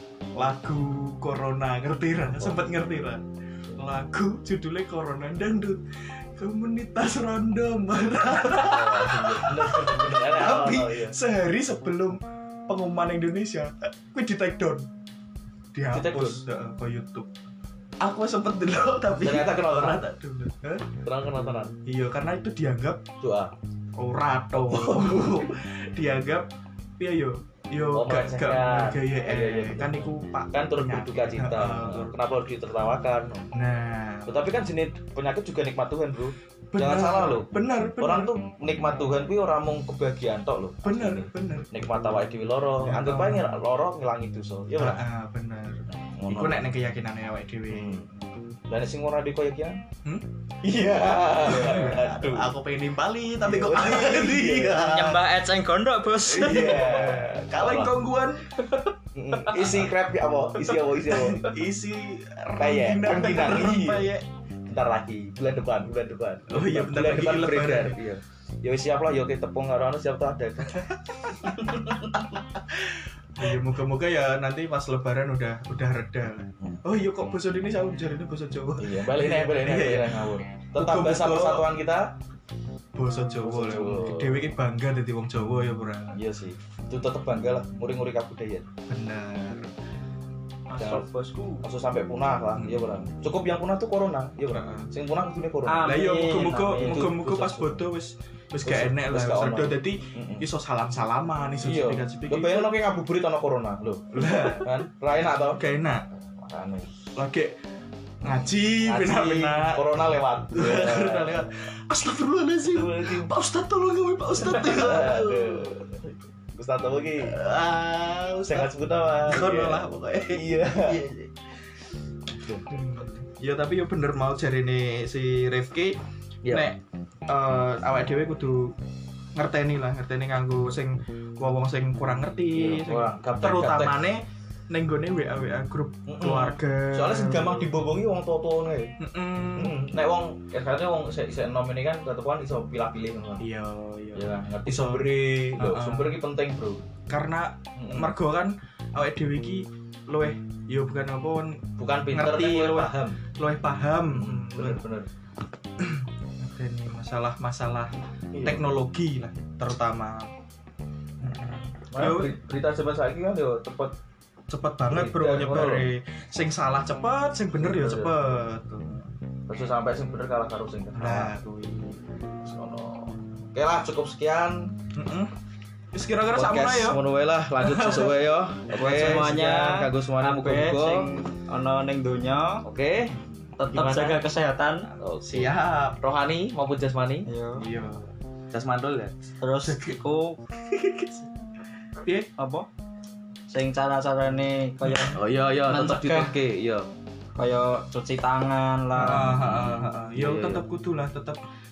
lagu corona ngerti ra sempet ngerti ra lagu judulnya corona dangdut komunitas rondo marah tapi Ya, iya. sehari sebelum pengumuman Indonesia aku di take down Di-take down? dihapus heeh, ke YouTube aku sempet dulu tapi Ternyata kena orang. ora tak download. Hah? Terang kena tenan. iya karena itu dianggap Doa. ora to dianggap piye yo Oh, yo gak gak melecehkan. menghargai, eh. Iya, iya, iya. kan iku pak Kan turut penyakit. berduka cita. Heeh, turut- Kenapa harus ditertawakan? nah Tetapi kan jenis penyakit juga nikmat Tuhan, Bro. bener, Jangan salah loh. bener bener Orang tuh nikmat Tuhan kuwi ora mung kebahagiaan tok lho. bener bener Nikmat awake dhewe loro, Ya, anggap tau. ae ngel- loro ngilangi dosa. Iya ora? Heeh, bener Ngono. Nah, iku nek nek keyakinane awake dhewe Hmm. Lah nek sing ora dikoyakian? Hmm? ah? Iya. Aduh. aku pengen nimpali tapi kok Iya. Nyembah eceng gondok, Bos. Iya. kaleng kongguan Mm, Isi crab ya apa? Isi apa? Isi apa? isi Kayak rengginang, iya. kayak Bentar lagi, bulan depan, bulan depan. Oh iya, bentar bulan lagi depan lebaran. beredar. Iya. Ya wis siap lah, ya oke tepung karo anu siap tuh ada. Ya, moga-moga ya nanti pas lebaran udah udah reda. Hmm. Oh iya kok bahasa Indonesia aku jarine bahasa Jawa. Iya, balik nih, balik nih, Iya. balik nih ngawur. Tetap Buka-buka. bahasa persatuan kita. Bahasa Jawa. Basa Jawa. Dewe iki bangga dadi wong Jawa ya, Bro. Iya sih. Itu tetap bangga lah, nguri-nguri kabudayaan. Bener. Masuk bosku. Langsung sampai punah lah, iya benar. Cukup yang punah tuh corona, iya benar. Heeh. Sing punah kudune corona. Ah. Lah Amin, iya moga-moga amin. moga-moga Itu pas bahasa bodo wis wis gak enek lah Wis wis gak reda ono. dadi Mm-mm. iso salam-salaman, iso Iya. Lo cepikan-cepikan. bayangin lo kayak ngabuburit ono corona, lo Lah kan? Ra enak tau? gak enak. Makane. Lagi ngaji, Ngaji, Iya. benar-benar. corona lewat. Udah lewat. Astagfirullahaladzim. Pak Ustadz tolong kami Pak Ustadz. Aduh. Ustaz apa ki? Ah, Saya nggak Ustadz. sebut nama. Kono Iya. lah pokoknya. Iya. Ya tapi ya bener mau jarine si Rifki Iya. nek eh awake dhewe kudu ngerteni lah, ngerteni nganggo sing wong sing kurang ngerti, sing Iya. Wah, gaptek, gaptek. terutamane ning gone WA WA grup Mm-mm. keluarga. Soalnya sing gampang dibobongi wong tua-tua nih. Heeh. Nek wong ya katanya wong sik sik enom ini kan tetep kan iso pilih-pilih ngono. Iya, iya. Ya kan, ngerti Iso. sumbere. Lho, Mm. Heeh. sumber iki penting, Bro. Karena Mm-mm. mergo kan awake dhewe iki luweh ya bukan apa Bukan pinter ngerti, tapi luwe. iya, paham. luweh paham Bener bener. ngerteni masalah-masalah Iya. teknologi lah terutama Malah Yo. beri- berita zaman saiki kan yo cepet cepet banget bro Iya, nyebare sing salah cepet sing bener ya cepet terus sampai sing bener kalah karo sing nah kalah. kuwi Terus ono. Oke lah cukup sekian heeh wis kira-kira sama podcast ya ngono wae lah lanjut sesuai yo oke semuanya. sekian, kanggo semuanya Kabeh muga-muga sing ono ning donya oke tetap Gimana? jaga kesehatan. siap rohani maupun jasmani Iya. iya jasmandul ya Terus iku piye apa? Sing cara-carane kaya oh iya iya tetap Mencegah. dituke iya kaya cuci tangan lah. Ah, ah, ah, ah, ah. ya Iya, iya. tetep kudu lah tetep